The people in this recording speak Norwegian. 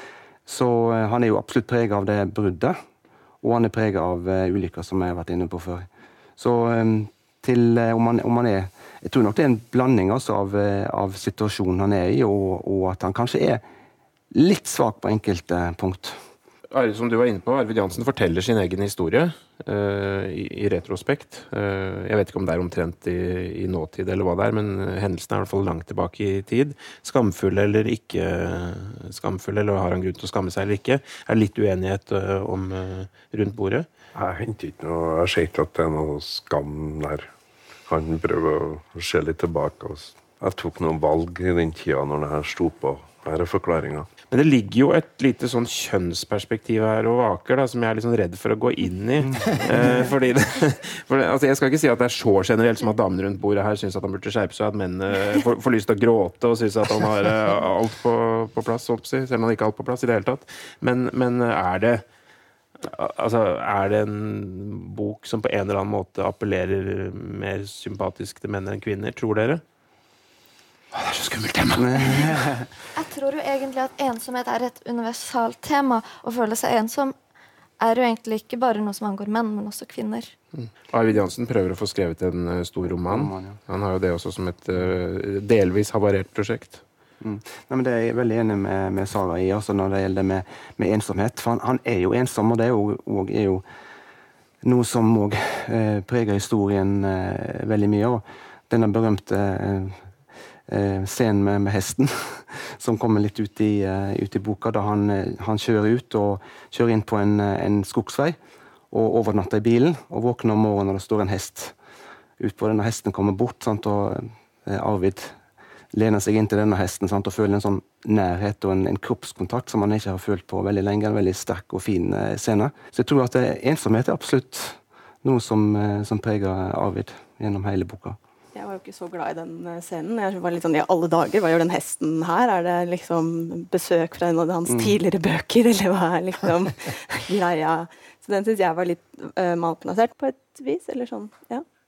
Så eh, han er jo absolutt preget av det bruddet, og han er preget av eh, ulykker, som jeg har vært inne på før. Så eh, til eh, om han, om han er jeg tror nok det er en blanding altså, av, eh, av, situasjonen han er i, og, og, at han kanskje er litt svak på enkelte punkt. Som du var inne på, Arvid Jansen forteller sin egen historie uh, i, i, retrospekt. Uh, jeg vet ikke om det er omtrent i, i, nåtid, eller hva det er, men hendelsen er i hvert fall langt tilbake i tid. Skamfull eller ikke skamfull, eller har han grunn til å skamme seg eller ikke? Er litt uenighet uh, om rundt bordet? Jeg henter ikke noe, jeg har sett at det er noe skam der Han prøver å se litt tilbake. Jeg tok noen valg i den tida når det her sto på. Her er forklaringa. Men det ligger jo et lite sånn kjønnsperspektiv her og vaker, da, som jeg er litt sånn redd for å gå inn i. eh, fordi det, for det, altså Jeg skal ikke si at det er så generelt som at damene rundt bordet her syns at han burde skjerpe seg, at mennene får, får, lyst til å gråte og syns at han har eh, alt på, på plass, selv om han ikke har alt på plass i det hele tatt. Men, men er det Altså, er det en bok som på en eller annen måte appellerer mer sympatisk til menn enn kvinner, tror dere? Det er så skummelt tema! Jeg tror jo egentlig at ensomhet er et universalt tema. Å føle seg ensom er jo egentlig ikke bare noe som angår menn, men også kvinner. Mm. Arvid Jansen prøver å få skrevet en uh, stor roman. Han har jo det også som et uh, delvis havarert prosjekt. Mm. Nei, men det er jeg veldig enig med, med Sara i, altså når det gjelder med, med ensomhet. For han, han, er jo ensom, og det er jo, og er jo noe som òg uh, preger historien eh, veldig mye. Og denne berømte eh, eh scenen med, med, hesten, som kommer litt ut i, uh, ut i boka, da han, eh, han, kjører ut og kjører inn på en, en skogsvei og overnatter i bilen. Og våkner om morgenen og det står en hest utpå. Denne hesten kommer bort, sant, og Arvid lener seg inn til denne hesten sant, og føler en sånn nærhet og en, en, kroppskontakt som han ikke har følt på veldig lenge. En veldig sterk og fin eh, scene. Så jeg tror at eh, ensomhet er absolutt noe som, eh, som, preger Arvid gjennom hele boka. Var jo ikke så glad i den eh, scenen. Jeg var litt sånn, I alle dager, hva gjør den hesten her? Er det liksom besøk fra en av hans mm. tidligere bøker, eller hva er liksom greia? Så den syns jeg var litt uh, malplassert på et vis. Eller sånn, ja.